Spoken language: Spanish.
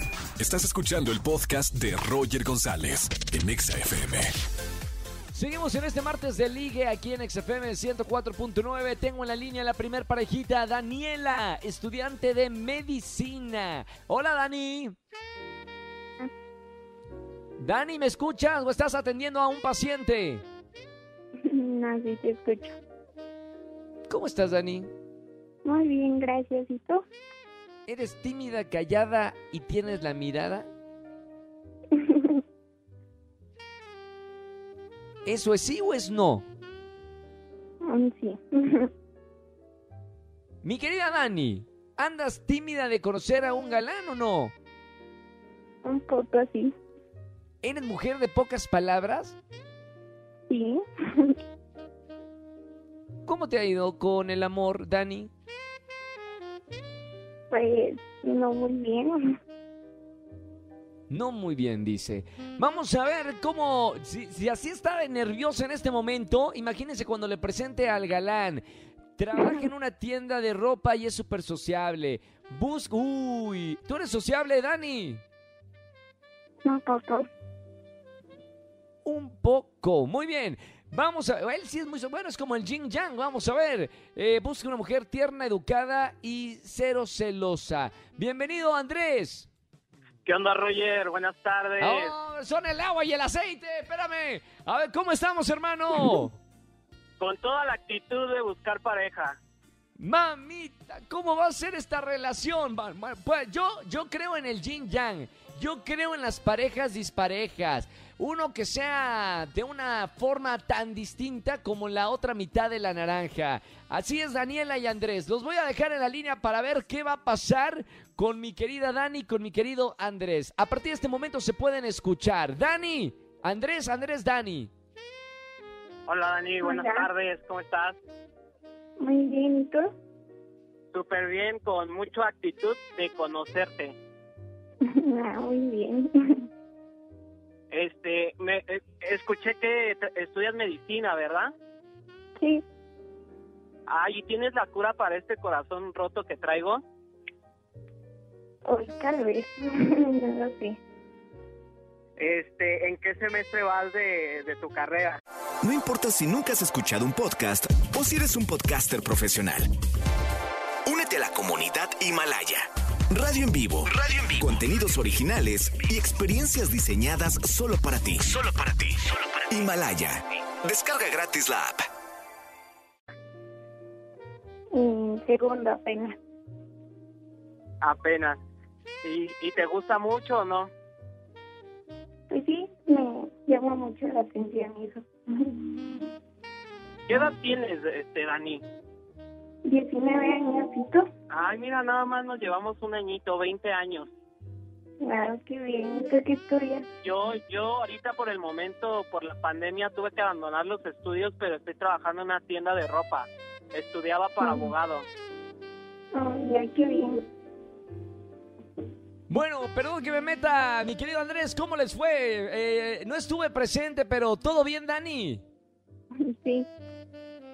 Estás escuchando el podcast de Roger González en Exa FM. Seguimos en este martes de ligue aquí en XFM 104.9. Tengo en la línea la primer parejita, Daniela, estudiante de medicina. Hola, Dani. Dani, ¿me escuchas o estás atendiendo a un paciente? No, sí te escucho. ¿Cómo estás, Dani? Muy bien, gracias. ¿Y tú? ¿Eres tímida, callada y tienes la mirada? ¿Eso es sí o es no? Mm, Sí. Mi querida Dani, ¿andas tímida de conocer a un galán o no? Un poco así. ¿Eres mujer de pocas palabras? Sí. ¿Cómo te ha ido con el amor, Dani? Pues no muy bien. No muy bien, dice. Vamos a ver cómo, si, si así está de nerviosa en este momento, imagínense cuando le presente al galán. Trabaja en una tienda de ropa y es súper sociable. Busca... Uy, ¿tú eres sociable, Dani? Un poco. Un poco. Muy bien. Vamos a... Él sí es muy... so- Bueno, es como el Jin Yang. Vamos a ver. Eh, busca una mujer tierna, educada y cero celosa. Bienvenido, Andrés. ¿Qué onda, Roger? Buenas tardes. Oh, son el agua y el aceite. Espérame. A ver, ¿cómo estamos, hermano? Con toda la actitud de buscar pareja. Mamita, ¿cómo va a ser esta relación? Ma- ma- Pues yo, yo creo en el yin yang. Yo creo en las parejas disparejas. Uno que sea de una forma tan distinta como la otra mitad de la naranja. Así es, Daniela y Andrés. Los voy a dejar en la línea para ver qué va a pasar con mi querida Dani, con mi querido Andrés. A partir de este momento se pueden escuchar. Dani, Andrés, Andrés, Dani. Hola, Dani. Buenas Hola. tardes. ¿Cómo estás? Muy bien, ¿y tú? Súper bien, con mucha actitud de conocerte. Ah, muy bien. Este, me, eh, escuché que tra- estudias medicina, ¿verdad? Sí, Ay, ¿y tienes la cura para este corazón roto que traigo? hoy tal vez. No lo sé. Este, ¿en qué semestre vas de, de tu carrera? No importa si nunca has escuchado un podcast o si eres un podcaster profesional. Únete a la comunidad Himalaya. Radio en vivo. Radio en vivo. Contenidos originales y experiencias diseñadas solo para ti. Solo para ti. Solo para ti. Himalaya. Descarga gratis la app. En segundo apenas. Apenas. ¿Y, y te gusta mucho o no? Pues sí, me llama mucho la atención eso. ¿Qué edad tienes, este, Dani? 19 años, ¿y tú? Ay, mira, nada más nos llevamos un añito, 20 años. Ah, qué bien. ¿Tú qué estudias? Yo, yo ahorita por el momento, por la pandemia, tuve que abandonar los estudios, pero estoy trabajando en una tienda de ropa. Estudiaba para abogado. Ah, ya, qué bien. Bueno, perdón que me meta, mi querido Andrés, ¿cómo les fue? Eh, no estuve presente, pero todo bien, Dani. Sí,